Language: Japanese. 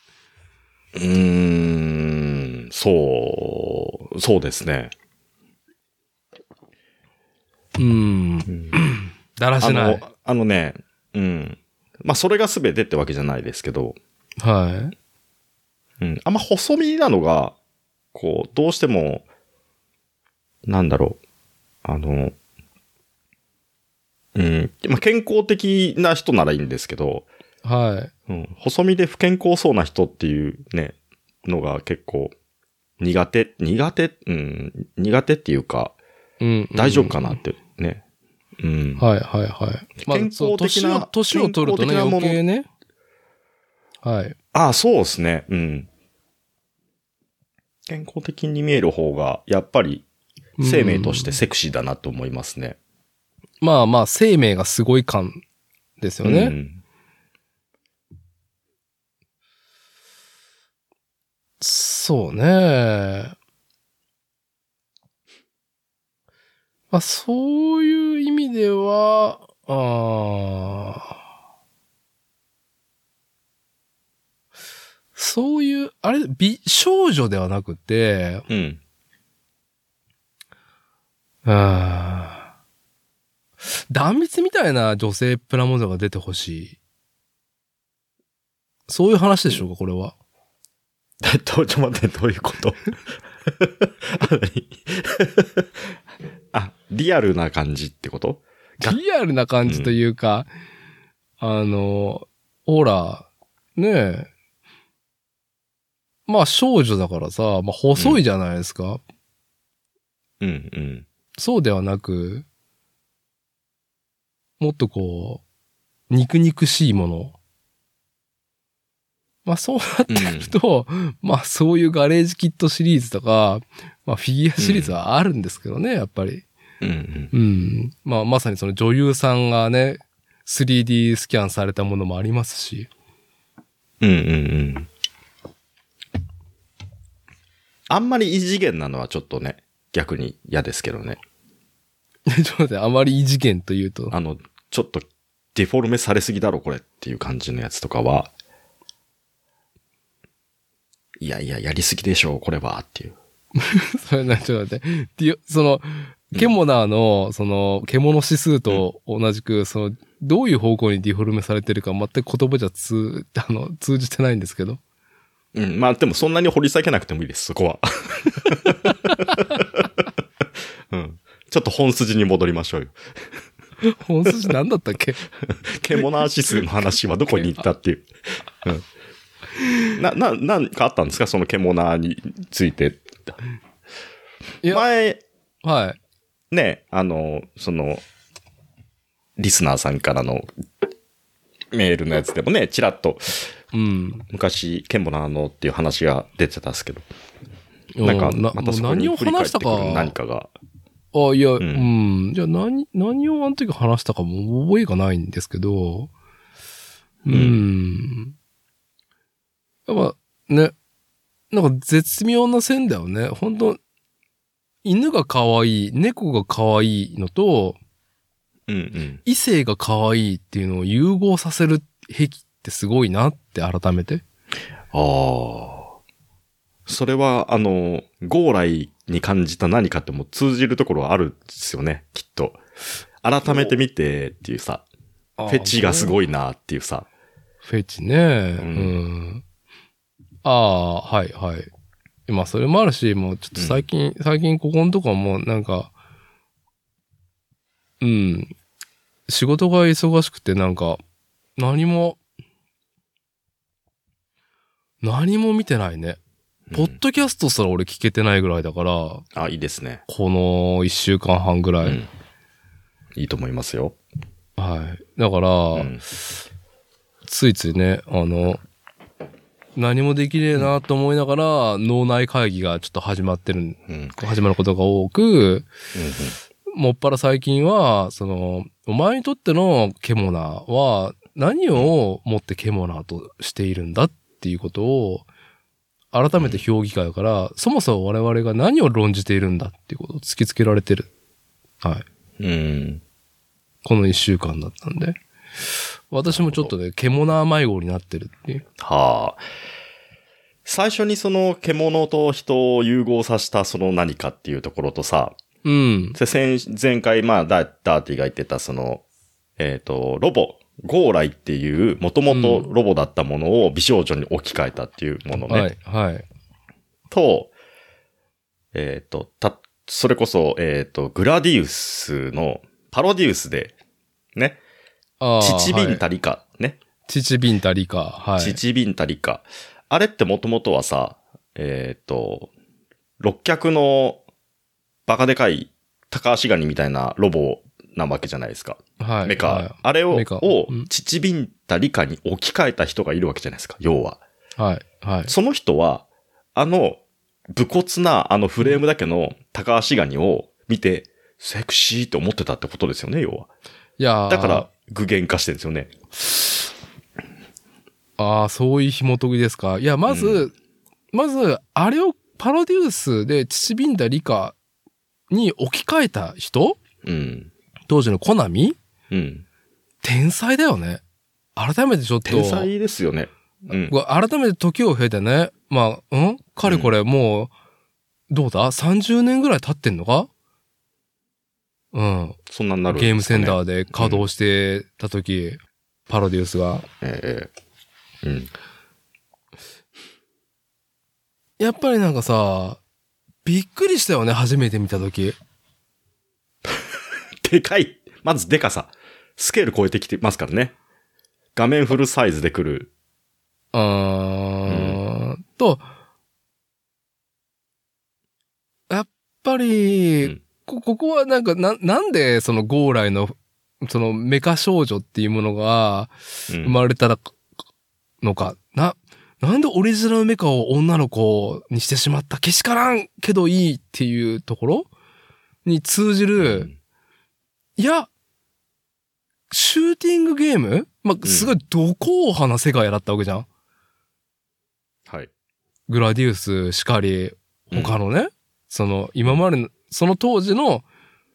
うーん、そう、そうですね。うん。だらあしない。の、あのね、うん。まあ、それが全てってわけじゃないですけど、はうん。あんま細身なのが、こう、どうしても、なんだろう。あの、うん。まあ、健康的な人ならいいんですけど、い。はい。うん。細身で不健康そうな人っていうね、のが結構、苦手、苦手、うん、苦手っていうか、うん。大丈夫かなってね。うん。はいはいはい。まあ、健そう康的な年を、年を取るとね、健康的なもの余計ね。はい。ああ、そうですね。うん。健康的に見える方が、やっぱり生命としてうん。セクシーだなと思いますね。まあまあ、生命がすごい感ですよね。うんそうね。まあ、そういう意味では、あーそういう、あれ、美少女ではなくて、うん。あー断蜜みたいな女性プラモデルが出てほしい。そういう話でしょうか、これは。えっと、ちょっと待って、どういうことあ何 あ、リアルな感じってことがリアルな感じというか、あの、ほら、ねえ。まあ少女だからさ、まあ細いじゃないですか。うん、うん。そうではなく、もっとこう、肉々しいもの。まあそうなってくると、まあそういうガレージキットシリーズとか、まあフィギュアシリーズはあるんですけどね、やっぱり。うん、うん。うん。まあ、まさにその女優さんがね、3D スキャンされたものもありますし。 うん、うん、うん。あんまり異次元なのはちょっとね、逆に嫌ですけどね。ちょっと待って、あまり異次元というと。あの、ちょっとデフォルメされすぎだろ、これっていう感じのやつとかは、いやいや、やりすぎでしょう、これは、っていう。 それな、ちょっと待って。ディオその、ケモナーの、その、獣指数と同じく、その、どういう方向にディフォルメされてるか全く言葉じゃ通、あの、通じてないんですけど。 うん、まあでもそんなに掘り下げなくてもいいです、そこは。 うん、ちょっと本筋に戻りましょうよ。本筋何だったっけ獣指数の話はどこに行ったっていう。うん、な、な、なんかあったんですかその獣について。いや前、はい。ね、あの、その、リスナーさんからのメールのやつでもね、ちらっとうん。昔、ケンボナーのっていう話が出てたんですけど、なんか、うまたそこに何を振り返っ話してたくか。る何かが。あ、いや、うんん。じゃあ何、何をあの時話したかも覚えがないんですけど、う。うんやっぱね、なんか絶妙な線だよね。本当犬が可愛い、猫が可愛いのと、うんうん。異性が可愛いっていうのを融合させる癖ってすごいなって改めて。ああ。それは、あの、ゴーライに感じた何かってもう通じるところはあるんですよね、きっと。改めて見てっていうさ、フフェチがすい。ごいなっていうさ。フェチね。う。うんんああ、はいはい。まあそれもあるし、もうちょっと最近、最近ここのとこはもうなんか、うん。仕事が忙しくてなんか、何も、何も見てないね。ポうッんドキャストすら俺聞けてないぐらいだから、あ、いいですね。この一週間半ぐらい。うんいいと思いますよ。はい。だから、うんついついね、あの、何もできねえなと思いながら、脳内会議がちょっと始まってるん、うん。始まることが多く、もっぱら最近は、その、お前にとってのケモナは何をもってケモナとしているんだっていうことを、改めて評議会から、そもそも我々が何を論じているんだっていうことを突きつけられてる。はい。うん。うん。この一週間だったんで。私もちょっとね、ケモナ迷子になってるっていう。はあ。最初にその獣と人を融合させたその何かっていうところとさ、うん。せ先前回、まあ、ダダーティが言ってた、その、えっ、と、ロボ、ゴーライっていう、もともとロボだったものを美少女に置き換えたっていうものね。はい、はい。と、えっ、と、た、それこそ、えっ、と、グラディウスのパロディウスで、ね、ああチチビンはいタリカ、ね、チチビンタリカ。はい。チチビンタリカ。あれってもともとはさ、えっ、と、六脚のバカでかい高足ガニみたいなロボなわけじゃないですか。はい。メカ、はあれをメカ、をうんチチビンタリカに置き換えた人がいるわけじゃないですか、要は。い。はい。はい。その人は、あの、武骨なあのフレームだけの高足ガニを見て、セクシーって思ってたってことですよね、要は。いやーだから、、具現化してるんですよね。ああ、そういう紐解きですか。いや、まず、うまず、あれをパロデュースでチチビンタリカに置き換えた人うん。当時のコナミうん。天才だよね。改めてちょっと。天才ですよね。うん。僕は改めて時を経てね、まあ、うんかれこれもう、どうだ ?30 年ぐらい経ってんのかうん。そんなになるんですかね、ゲームセンター。ーで稼働してた時、パロデュースが。ええうん。やっぱりなんかさ、びっくりしたよね、初めて見た時。でかい。まずでかさ。スケール超えてきてますからね。画面フルサイズで来る。うーん。と、やっぱり、うんこ、ここはなんか、な、なんでそのゴーライの、そのメカ少女っていうものが、うん生まれたらのか、な、なんでオリジナルメカを女の子にしてしまったけしからんけどいいっていうところに通じる、うんいや、シューティングゲームまあ、んすごいどこをな世界だったわけじゃん。はい。グラディウスしかり、他のね、その今までの、その当時の